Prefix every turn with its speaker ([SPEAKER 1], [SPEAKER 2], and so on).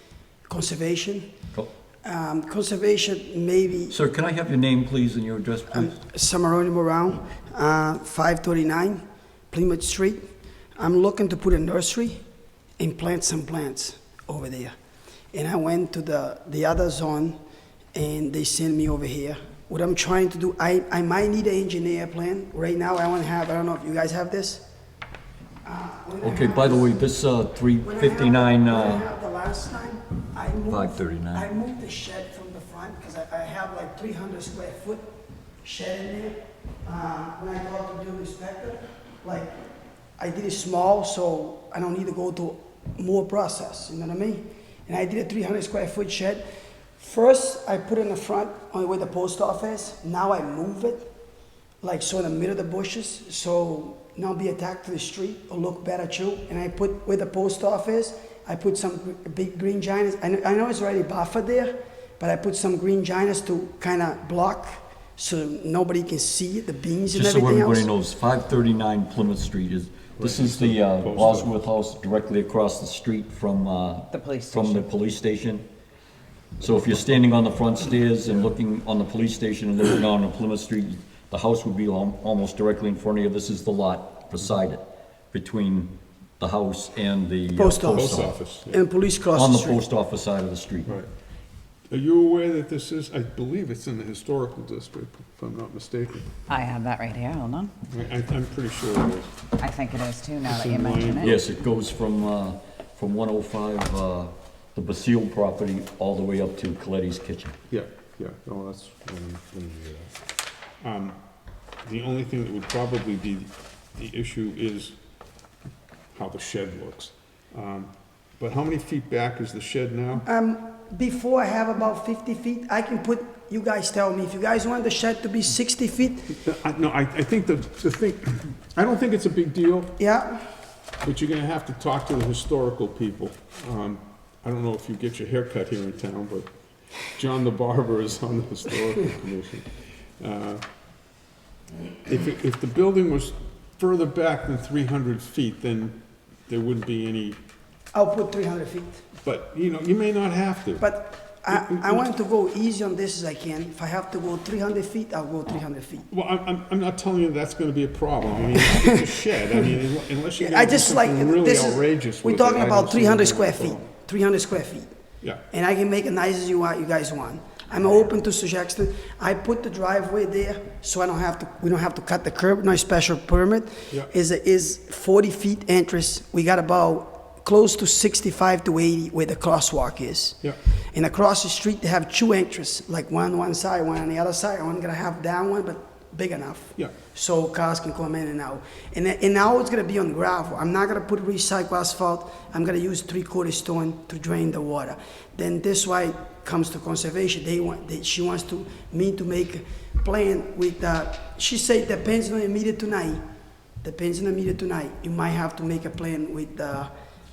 [SPEAKER 1] Conservation.
[SPEAKER 2] Oh,
[SPEAKER 1] Um, Conservation, maybe
[SPEAKER 2] Sir, can I have your name, please, and your address, please?
[SPEAKER 1] Samaroni Brown, uh, 539 Plymouth Street. I'm looking to put a nursery and plant some plants over there. And I went to the, the other zone and they sent me over here. What I'm trying to do, I, I might need an engineer plan. Right now, I want to have, I don't know if you guys have this. Uh,
[SPEAKER 2] Okay, by the way, this uh,
[SPEAKER 1] When I have-
[SPEAKER 2] 359,
[SPEAKER 1] When I
[SPEAKER 2] uh,
[SPEAKER 1] have the last time, I moved.
[SPEAKER 2] 539.
[SPEAKER 1] I moved the shed from the front, because I, I have like three hundred square foot shed in there. Uh, when I got to do inspector, like, I did it small, so I don't need to go to more process, you know what I mean? And I did a three hundred square foot shed. First, I put in the front, on where the post office, now I move it like so in the middle of the bushes, so not be attacked to the street or look better too. And I put where the post office, I put some gr- big green giants. I know, I know it's already buffered there, but I put some green giants to kind of block so nobody can see the beans and
[SPEAKER 2] just so
[SPEAKER 1] everything
[SPEAKER 2] everybody
[SPEAKER 1] else.
[SPEAKER 2] knows, 539 Plymouth Street is, this is the uh, Bosworth House directly across the street from, uh,
[SPEAKER 3] The police
[SPEAKER 2] From the police station. So if you're standing on the front stairs and looking on the police station and looking down on Plymouth Street, the house would be al- almost directly in front of you. This is the lot beside it, between the house and the. uh,
[SPEAKER 1] Post office
[SPEAKER 4] Post office, yeah.
[SPEAKER 1] and police cross
[SPEAKER 2] On
[SPEAKER 1] the
[SPEAKER 2] the
[SPEAKER 1] street.
[SPEAKER 2] post office side of the street.
[SPEAKER 4] right. Are you aware that this is, I believe it's in the historical district, if I'm not mistaken?
[SPEAKER 3] I have that right here, hold on.
[SPEAKER 4] I, I- I'm pretty sure it is.
[SPEAKER 3] I think it is too, now
[SPEAKER 4] It's
[SPEAKER 3] that you
[SPEAKER 4] in
[SPEAKER 3] mention
[SPEAKER 4] line.
[SPEAKER 3] it.
[SPEAKER 2] Yes, it goes from, uh, from 105, uh, the Basile property, all the way up to Coletti's Kitchen.
[SPEAKER 4] Yeah, yeah, no, that's, um, let me do that. Um, the only thing that would probably be the issue is how the shed looks. Um, But how many feet back is the shed now?
[SPEAKER 1] Um, before I have about 50 feet, I can put, you guys tell me, if you guys want the shed to be 60 feet,
[SPEAKER 4] I- Uh, No, I, I think the, the thing, I don't think it's a big deal,
[SPEAKER 1] yeah,
[SPEAKER 4] but you're gonna have to talk to the historical people. Um, I don't know if you get your hair cut here in town, but John the Barber is on the Historical Commission. Uh, If, it- if the building was further back than three hundred feet, then there wouldn't be any,
[SPEAKER 1] I'll put 300 feet.
[SPEAKER 4] but, you know, you may not have to.
[SPEAKER 1] But I, I want to go easy on this as I can. If I have to go 300 feet, I'll go 300 feet.
[SPEAKER 4] Well, I'm, I'm, I'm not telling you that's gonna be a problem. I mean, it's a shed, I mean, unle- unless you're
[SPEAKER 1] I
[SPEAKER 4] gonna do
[SPEAKER 1] just like,
[SPEAKER 4] something really
[SPEAKER 1] this
[SPEAKER 4] outrageous
[SPEAKER 1] is,
[SPEAKER 4] with
[SPEAKER 1] we're
[SPEAKER 4] it.
[SPEAKER 1] talking
[SPEAKER 4] I
[SPEAKER 1] about
[SPEAKER 4] don't see it
[SPEAKER 1] 300
[SPEAKER 4] being a
[SPEAKER 1] square feet,
[SPEAKER 4] problem.
[SPEAKER 1] 300 square feet.
[SPEAKER 4] Yeah.
[SPEAKER 1] And I can make it nice as you want, you guys want. I'm open to suggestions. I put the driveway there so I don't have to, we don't have to cut the curb, no special permit.
[SPEAKER 4] Yeah.
[SPEAKER 1] Is, is 40 feet entrance. We got about close to 65 to 80 where the crosswalk is.
[SPEAKER 4] Yeah.
[SPEAKER 1] And across the street, they have two entrances, like one on one side, one on the other side. I'm gonna have that one, but big enough.
[SPEAKER 4] Yeah.
[SPEAKER 1] So cars can come in and out. And, then- and now it's gonna be on gravel. I'm not gonna put recycled asphalt. I'm gonna use three-quarter stone to drain the water. Then this why comes to conservation. They want, they, she wants to, me to make a plan with, uh, she said depends on the meter tonight. Depends on the meter tonight. You might have to make a plan with, uh,